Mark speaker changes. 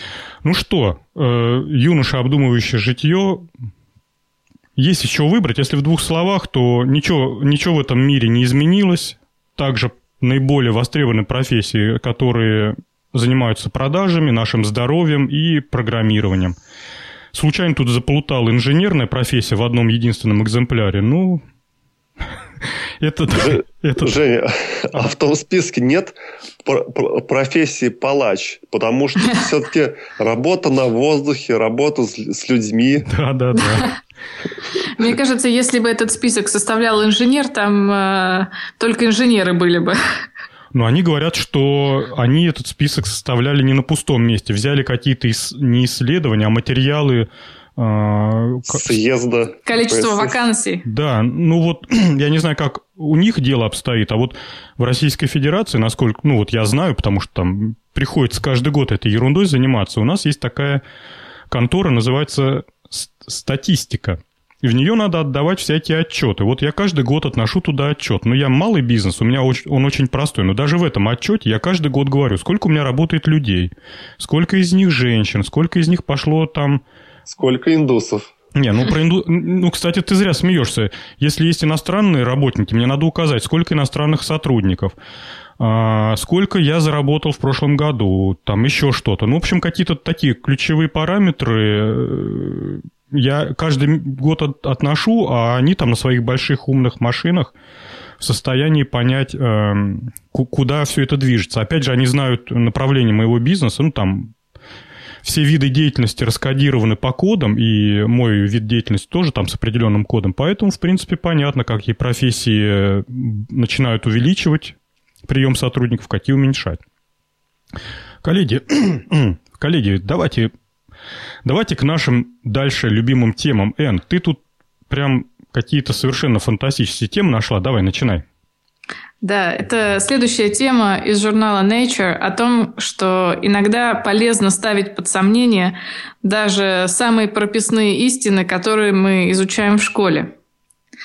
Speaker 1: Ну что, э, юноша, обдумывающий житье, есть еще выбрать. Если в двух словах, то ничего, ничего в этом мире не изменилось. Также наиболее востребованы профессии, которые занимаются продажами, нашим здоровьем и программированием. Случайно тут заплутал инженерная профессия в одном единственном экземпляре. Ну,
Speaker 2: это, Ж, это... Женя, а в том списке нет профессии палач, потому что все-таки работа на воздухе, работа с, с людьми.
Speaker 1: Да, да, да.
Speaker 3: Мне кажется, если бы этот список составлял инженер, там э, только инженеры были бы.
Speaker 1: Но они говорят, что они этот список составляли не на пустом месте. Взяли какие-то ис- не исследования, а материалы
Speaker 2: э, съезда.
Speaker 3: Количество вакансий.
Speaker 1: Да, ну вот я не знаю, как у них дело обстоит, а вот в Российской Федерации, насколько, ну вот я знаю, потому что там приходится каждый год этой ерундой заниматься, у нас есть такая контора, называется статистика и в нее надо отдавать всякие отчеты. Вот я каждый год отношу туда отчет. Но я малый бизнес, у меня очень, он очень простой. Но даже в этом отчете я каждый год говорю, сколько у меня работает людей, сколько из них женщин, сколько из них пошло там...
Speaker 2: Сколько индусов.
Speaker 1: Не, ну про инду... Ну, кстати, ты зря смеешься. Если есть иностранные работники, мне надо указать, сколько иностранных сотрудников, а, сколько я заработал в прошлом году, там еще что-то. Ну, в общем, какие-то такие ключевые параметры э, я каждый год от, отношу, а они там на своих больших умных машинах в состоянии понять, э, куда все это движется. Опять же, они знают направление моего бизнеса, ну там все виды деятельности раскодированы по кодам, и мой вид деятельности тоже там с определенным кодом. Поэтому, в принципе, понятно, какие профессии э, начинают увеличивать прием сотрудников, какие уменьшать. Коллеги, коллеги, давайте Давайте к нашим дальше любимым темам. Эн, ты тут прям какие-то совершенно фантастические темы нашла. Давай, начинай.
Speaker 3: Да, это следующая тема из журнала Nature о том, что иногда полезно ставить под сомнение даже самые прописные истины, которые мы изучаем в школе.